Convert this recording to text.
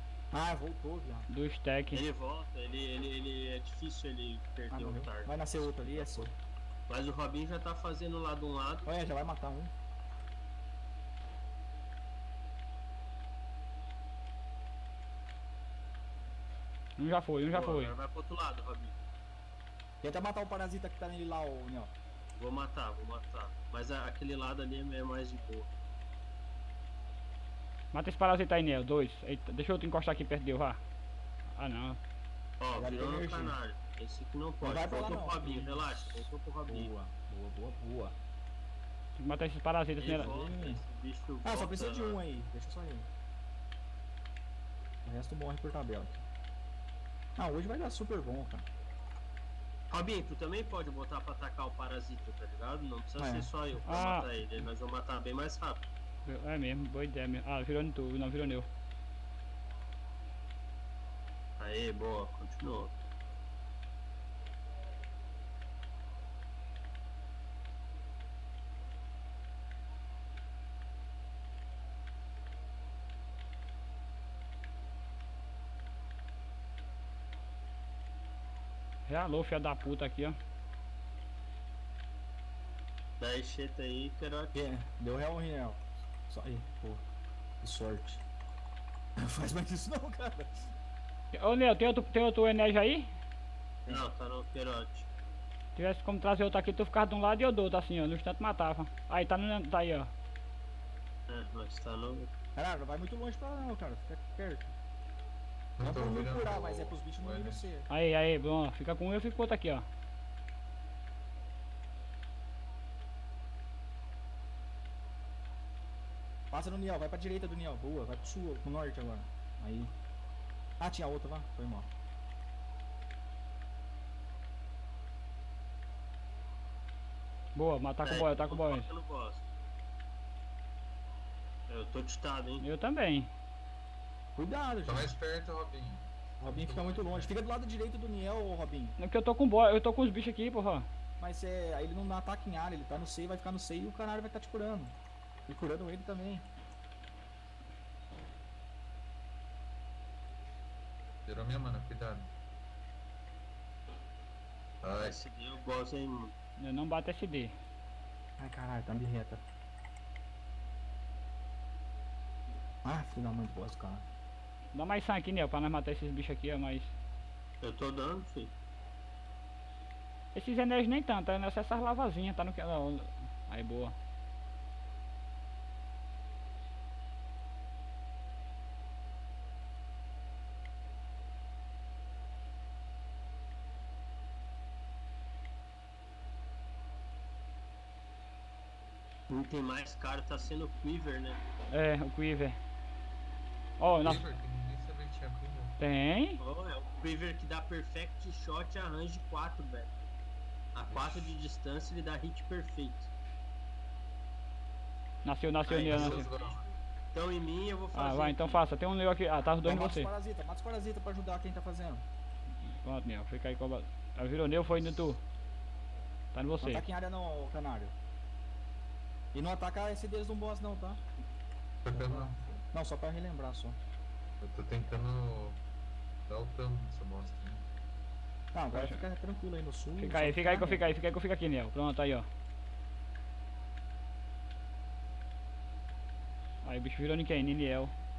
Ah, voltou, viado. do stack. Ele volta, ele, ele, ele é difícil ele Ah, perder o morreu. target. Vai nascer outro ali, é seu. Mas o Robinho já tá fazendo lá de um lado. Olha, já vai matar um. Um já foi, um já Pô, foi. Agora vai pro outro lado, Robinho. Tenta matar o parasita que tá nele lá, ô Nel. Vou matar, vou matar. Mas a- aquele lado ali é mais de boa. Mata esse parasita aí, Neo. Dois. Eita, deixa eu te encostar aqui perto dele, vá. Ah não. Ó, Já virou no canário. Esse aqui não pode. vai pra lá Voltou pro. Robinho, relaxa. Voltou pro Robinho. Boa, boa, boa, boa. Tem que matar esses parasitas, Ele senão. volta, esse bicho Ah, só precisa de um aí. Deixa só ele. O resto morre por tabela. Ah, hoje vai dar super bom, cara. Robinho, tu também pode botar pra atacar o parasita, tá ligado? Não precisa É. ser só eu pra Ah. matar ele. Nós vamos matar bem mais rápido. É mesmo, boa ideia mesmo. Ah, virou no tu, não virou neu. Aê, boa, continua. Realou, filha da puta aqui, ó. Dá enxeta aí, Querote. É, deu real real. Só aí, pô. Que sorte. Faz mais isso não, cara. Ô Neo, tem outro, tem outro Enéas aí? Não, tá no Querote. Tivesse como trazer outro aqui, tu ficava de um lado e eu do outro, assim, ó. No instante matava. Aí, tá, no, tá aí, ó. É, mas tá no. Caralho, não vai muito longe pra lá não, cara. Fica perto. Não é pra me curar, mas é pros bichos não Enes. C. Aí, aí, bom. Fica com um e eu fico com outro aqui, ó. Passa no Niel, vai pra direita do Niel. Boa, vai pro sul, pro norte agora. Aí. Ah, tinha outra, vá. Foi mal. Boa, matar com o boy, tá com o boy. Eu tô titado, hein? Eu também. Cuidado, Tá gente. mais perto, Robinho. O Robinho fica muito longe. Fica do lado direito do Niel, ô Robinho. É porque eu tô com boy, eu tô com os bichos aqui, porra. Mas é, aí ele não dá ataque em área, ele tá no C, vai ficar no C e o canário vai estar te curando. E curando ele também. Zerou minha mana, cuidado. Ai, Esse dia eu gosto, hein, mano. Eu não bato SD. Ai caralho, tá de reta. Ah, filho da mãe de bosta, cara. Dá mais sangue aqui, Neo, pra nós matar esses bichos aqui, ó, mas... Eu tô dando, filho. Esses Enéas nem tanto, é nessas lavazinhas, tá no que... não, Aí, boa. O item mais caro tá sendo o Quiver, né? É, o Quiver. Ó, nossa... Quiver, que ninguém sabia que tinha Quiver. Tem? Oh, é o Quiver que dá Perfect Shot a range 4, velho. A 4 de distância ele dá hit perfeito. Nasceu, nasceu, Aí, nasceu. Então em mim eu vou fazer. Ah, vai, então faça. Tem um Neo aqui. Ah, tá dois em mata você. os parasitas, mata os parasitas pra ajudar quem tá fazendo. Pronto, Neo, fica aí com a... Ah, virou Neo, foi indo tu. Tá no Não você. ataca em área não, canário. E não ataca esse deles do boss não, tá? Tentando, Não, só pra relembrar só. eu tô tentando dar o thumb nessa bosta. Né? Não, agora fica tranquilo aí no sul. Fica só aí, fica aí que eu fico aí, fica aí que eu fico aqui, Nel. Pronto, aí, ó. Aí o bicho virou ninguém, Niniel.